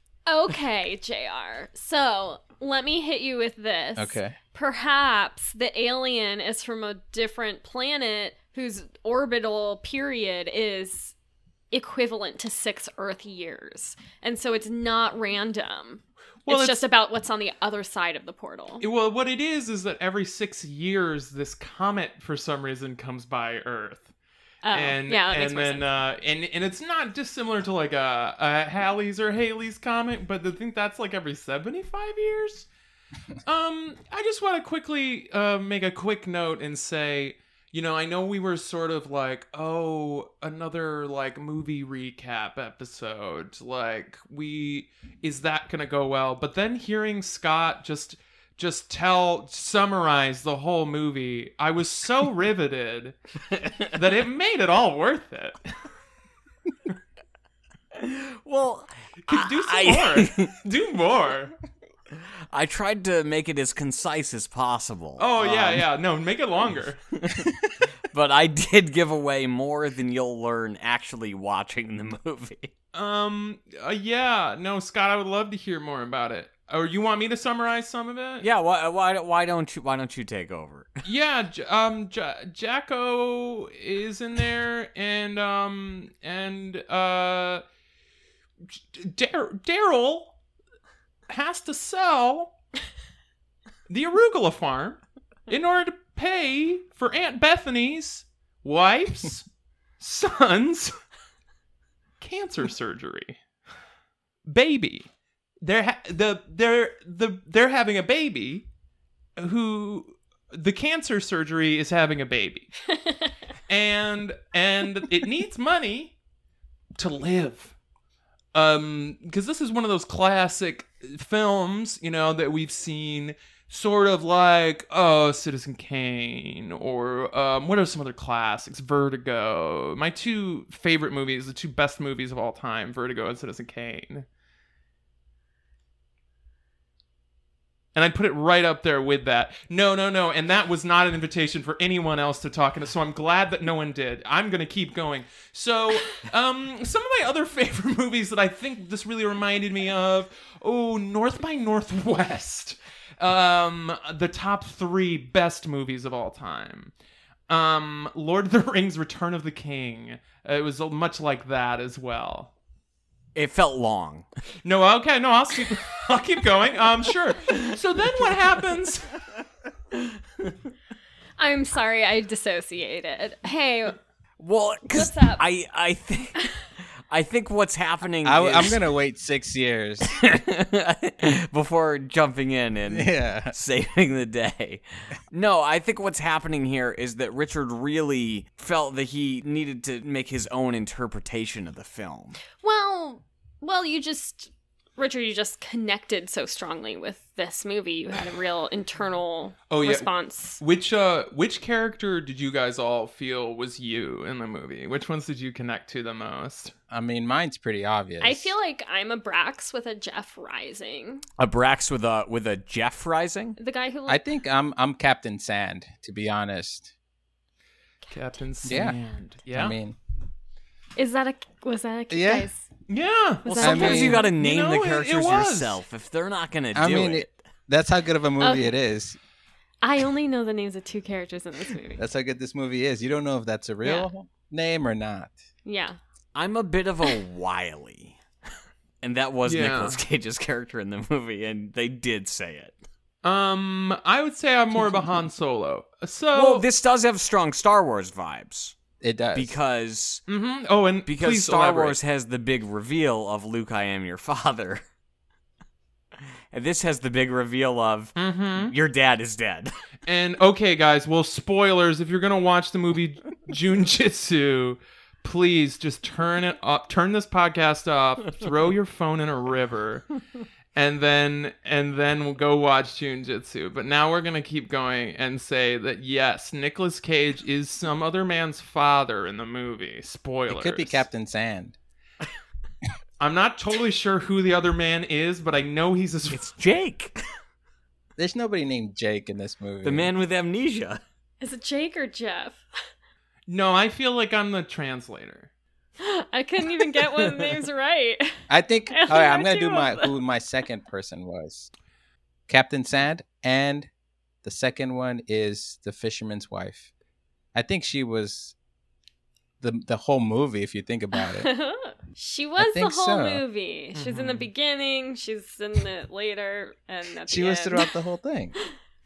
okay, Jr. So let me hit you with this. Okay. perhaps the alien is from a different planet whose orbital period is equivalent to six Earth years. And so it's not random. Well, it's, it's- just about what's on the other side of the portal. It- well, what it is is that every six years, this comet for some reason comes by Earth. Oh, and yeah, that and makes more then sense. uh and and it's not dissimilar to like a, a Halley's or Haley's comet, but I think that's like every 75 years. um I just want to quickly uh make a quick note and say, you know, I know we were sort of like, oh, another like movie recap episode. Like we is that going to go well? But then hearing Scott just just tell summarize the whole movie, I was so riveted that it made it all worth it. well, Could do some I- more. do more. I tried to make it as concise as possible. Oh yeah, Um, yeah. No, make it longer. but I did give away more than you'll learn actually watching the movie. Um. uh, yeah. No, Scott. I would love to hear more about it. Or you want me to summarize some of it? Yeah, why why why don't you why don't you take over? Yeah. J- um. J- Jacko is in there, and um, and uh, J- Dar- Daryl has to sell the arugula farm in order to pay for Aunt Bethany's wife's son's cancer surgery. Baby, they're ha- the they're the they're having a baby who the cancer surgery is having a baby, and and it needs money to live um because this is one of those classic films you know that we've seen sort of like oh citizen kane or um what are some other classics vertigo my two favorite movies the two best movies of all time vertigo and citizen kane and i'd put it right up there with that no no no and that was not an invitation for anyone else to talk and so i'm glad that no one did i'm gonna keep going so, um, some of my other favorite movies that I think this really reminded me of, oh, North by Northwest, um, the top three best movies of all time. Um, Lord of the Rings: Return of the King. Uh, It was much like that as well. It felt long. No, okay, no, I'll keep, I'll keep going. Um, sure. So then what happens? I'm sorry, I dissociated. Hey, Well, cuz What's up? I I think I think what's happening I, am is- gonna wait six years. before jumping in and yeah. saving the day. No, I think what's happening here is that Richard really felt that he needed to make his own interpretation of the film. well, well, you just Richard, you just connected so strongly with this movie. You had a real internal Oh, yeah. response. Which uh, which character did you guys all feel was you in the movie? Which ones did you connect to the most? I mean, mine's pretty obvious. I feel like I'm a Brax with a Jeff Rising. A Brax with a with a Jeff rising. The guy who I think I'm I'm Captain Sand, to be honest. Captain Yeah. Sand. Yeah. I mean, Is that a was that a Yeah. guys? Yeah. Was Well, that a- sometimes mean- you got to name know, the it- it characters was. yourself if they're not going to do I mean, it. that's how good of a movie Okay. it is. I only know the names of two characters in this movie. That's how good this movie is. You don't know if that's a real name or not. yeah. I'm a bit of a wily. And that was Yeah. Nicolas Cage's character in the movie, and they did say it. Um, I would say I'm more of a Han Solo. So. well, this does have strong Star Wars vibes It does. because hmm Oh, and because please Star elaborate. Wars has the big reveal of Luke, I am your father, and this has the big reveal of Mhm. your dad is dead. And okay, guys. Well, spoilers. If you're gonna watch the movie Junjitsu, please just turn it up. Turn this podcast off. Throw your phone in a river, and then and then we'll go watch Junjitsu. But now we're gonna keep going and say that yes, Nicolas Cage is some other man's father in the movie. Spoilers. it could be Captain Sand. I'm not totally sure who the other man is, but I know he's a. It's Jake, There's nobody named Jake in this movie. the man with amnesia. Is it Jake or Jeff? No, I feel like I'm the translator. I couldn't even get one of the names right. I think. I All right, I'm don't gonna do know my too. who my second person was, Captain Sand, and the second one is the fisherman's wife. I think she was the the whole movie. If you think about it, she was the think whole so. Mm-hmm. movie. She's in the Mhm. beginning. She's in it later, and at she the was end. throughout the whole thing.